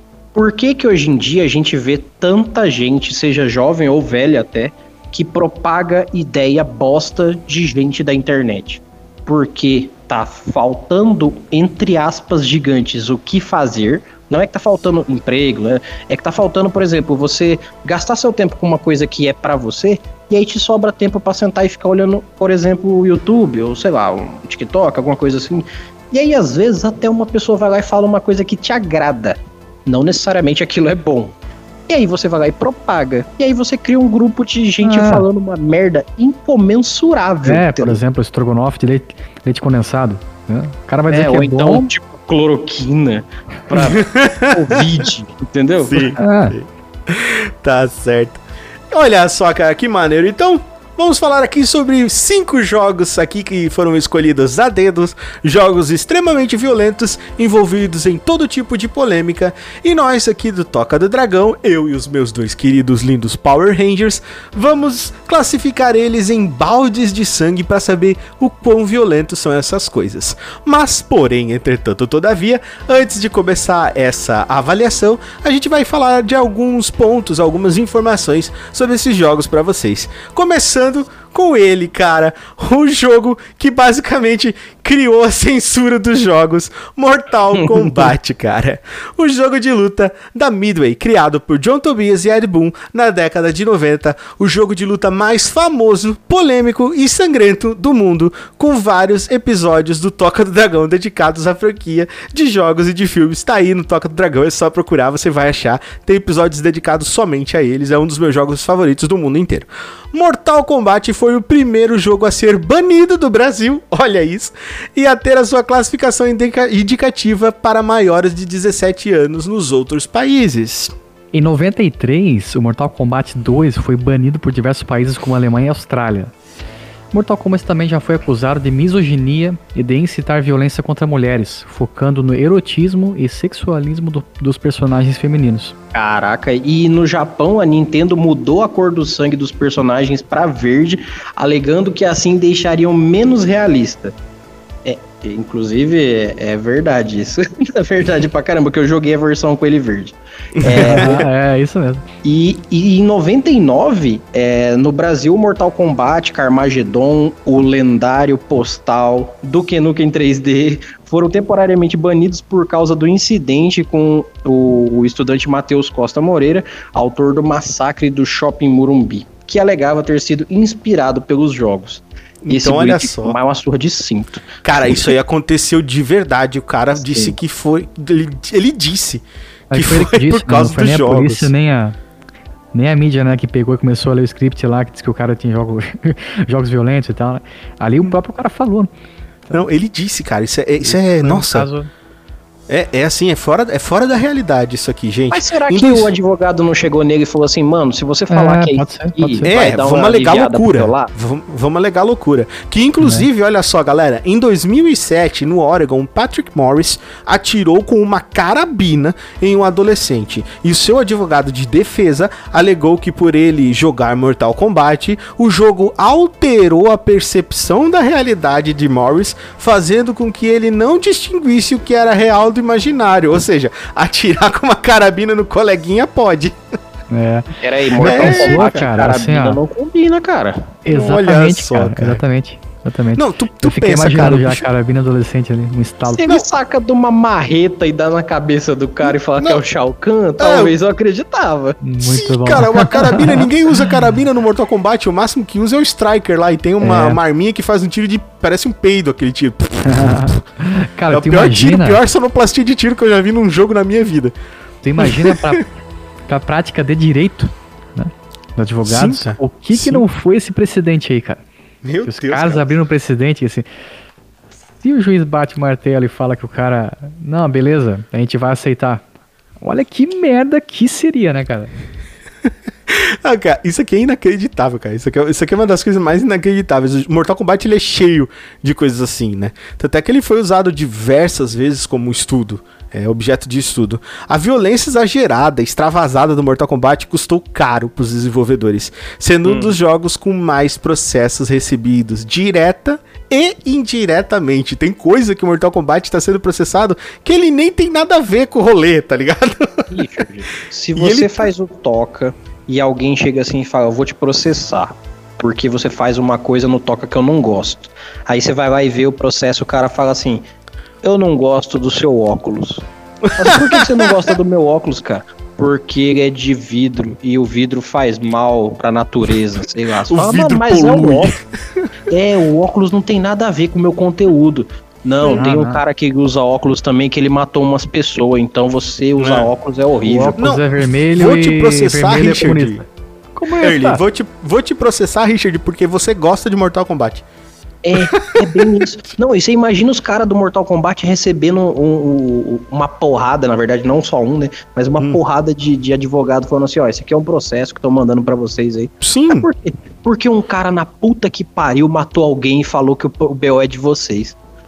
Por que que hoje em dia a gente vê tanta gente, seja jovem ou velha até, que propaga ideia bosta de gente da internet? Porque tá faltando, entre aspas, gigantes, o que fazer. Não é que tá faltando emprego, né? É que tá faltando, por exemplo, você gastar seu tempo com uma coisa que é pra você e aí te sobra tempo pra sentar e ficar olhando, por exemplo, o YouTube ou sei lá, um TikTok, alguma coisa assim. E aí, às vezes, até uma pessoa vai lá e fala uma coisa que te agrada. Não necessariamente aquilo é bom. E aí você vai lá e propaga. E aí você cria um grupo de gente Ah. falando uma merda incomensurável. É, por entendeu? exemplo, estrogonofe de leite, leite condensado. né? O cara vai dizer É, que ou é então, bom. tipo, cloroquina pra Covid, entendeu? Sim. É, Tá certo. Olha só, cara, que maneiro. Então, vamos falar aqui sobre cinco jogos aqui que foram escolhidos a dedos, jogos extremamente violentos, envolvidos em todo tipo de polêmica. E nós aqui do Toca do Dragão, eu e os meus dois queridos lindos Power Rangers, vamos classificar eles em baldes de sangue para saber o quão violentos são essas coisas. Mas, porém, entretanto, todavia, antes de começar essa avaliação, a gente vai falar de alguns pontos, algumas informações sobre esses jogos para vocês. Começando com ele, cara, o jogo que basicamente criou a censura dos jogos, Mortal Kombat, cara. O jogo de luta da Midway, criado por John Tobias e Ed Boon na década de 90, o jogo de luta mais famoso, polêmico e sangrento do mundo, com vários episódios do Toca do Dragão dedicados à franquia de jogos e de filmes. Tá aí no Toca do Dragão, é só procurar, você vai achar. Tem episódios dedicados somente a eles, é um dos meus jogos favoritos do mundo inteiro. Mortal Kombat foi o primeiro jogo a ser banido do Brasil, olha isso, e a ter a sua classificação indica- indicativa para maiores de 17 anos nos outros países. Em 93, o Mortal Kombat 2 foi banido por diversos países como Alemanha e Austrália. Mortal Kombat também já foi acusado de misoginia e de incitar violência contra mulheres, focando no erotismo e sexualismo do- dos personagens femininos. Caraca, e no Japão a Nintendo mudou a cor do sangue dos personagens pra verde, alegando que assim deixariam menos realista. Inclusive, é, é verdade isso. é verdade pra caramba, que eu joguei a versão com ele verde. É, é isso mesmo. E, e em 99, é, no Brasil, Mortal Kombat, Carmageddon, o lendário Postal, Duke Nukem 3D foram temporariamente banidos por causa do incidente com o, o estudante Matheus Costa Moreira, autor do massacre do Shopping Murumbi, que alegava ter sido inspirado pelos jogos. Então, olha só. tomar uma surra de cinto. Cara, isso aí aconteceu de verdade. O cara disse que foi. Ele, ele disse Aí que foi que disse, por causa não foi dos nem a jogos. polícia, nem a, nem a mídia, né, que pegou e começou a ler o script lá, que disse que o cara tinha jogo, jogos violentos e tal, né? Ali o próprio cara falou. né? Não, ele disse, cara. Isso é. Isso é nossa. caso- É, é assim, é fora, é fora da realidade isso aqui, gente. Mas será que o advogado não chegou nele e falou assim, mano, se você falar É, que é pode isso ser, pode aqui, ser. vai É, vamos uma alegar loucura. Vamos, vamos alegar loucura. Que inclusive, olha só, galera, em 2007, no Oregon, Patrick Morris atirou com uma carabina em um adolescente. E o seu advogado de defesa alegou que por ele jogar Mortal Kombat, o jogo alterou a percepção da realidade de Morris, fazendo com que ele não distinguisse o que era real do imaginário. Ou seja, atirar com uma carabina no coleguinha pode. É, Peraí, Mortal É, Kombat, cara, cara, assim, não combina, cara. exatamente, só, cara, cara. Exatamente. Exatamente. Não, tu, tu pensa, cara. o já bicho- a carabina adolescente ali, um estalo. Se ele saca de uma marreta e dá na cabeça do cara e fala que é o Shao Kahn, talvez eu acreditava. Muito Sim, bom. cara, uma carabina, ninguém usa carabina no Mortal Kombat, o máximo que usa é o Striker lá, e tem uma, É. uma arminha que faz um tiro de, parece um peido aquele tiro. cara, é o pior tiro, imagina, pior sonoplastia de tiro que eu já vi num jogo na minha vida. tu imagina pra, pra prática de direito, né, dos advogados, Sim, cara. o que Sim. que não foi esse precedente aí, cara? Meu Os Deus, caras cara. abriram um precedente assim. Se o juiz bate o martelo e fala que o cara. Não, beleza, a gente vai aceitar. Olha que merda que seria, né, cara? Ah, cara, isso aqui é inacreditável, cara. Isso aqui é, isso aqui é uma das coisas mais inacreditáveis. O Mortal Kombat ele é cheio de coisas assim, né? Tanto é que ele foi usado diversas vezes como estudo, é, objeto de estudo. A violência exagerada, extravasada do Mortal Kombat custou caro para os desenvolvedores, sendo um dos jogos com mais processos recebidos, direta e indiretamente. Tem coisa que o Mortal Kombat está sendo processado que ele nem tem nada a ver com o rolê, tá ligado? Richard, se você ele- faz o toca e alguém chega assim e fala, eu vou te processar. Porque você faz uma coisa no toca que eu não gosto. Aí você vai lá e vê o processo, o cara fala assim: Eu não gosto do seu óculos. Mas por que você não gosta do meu óculos, cara? Porque ele é de vidro e o vidro faz mal pra natureza, sei lá. Você O fala, vidro "Mano, mas é o polui." óculos. É, o óculos não tem nada a ver com o meu conteúdo. Não, Não, tem um não. cara que usa óculos também que ele matou umas pessoas, então você usar É. óculos é O horrível. óculos Não, é vermelho vou e te processar, vermelho é Richard. comunista. Como é, Early, tá? vou te, vou te processar, Richard, porque você gosta de Mortal Kombat. É, é bem isso. Não, e você imagina os caras do Mortal Kombat recebendo um- um- uma porrada, na verdade, não só um, né? Mas uma Hum. porrada de, de advogado falando assim: ó, esse aqui é um processo que estão mandando pra vocês aí. Sim. Por quê? Porque um cara na puta que pariu matou alguém e falou que o, o BO é de vocês.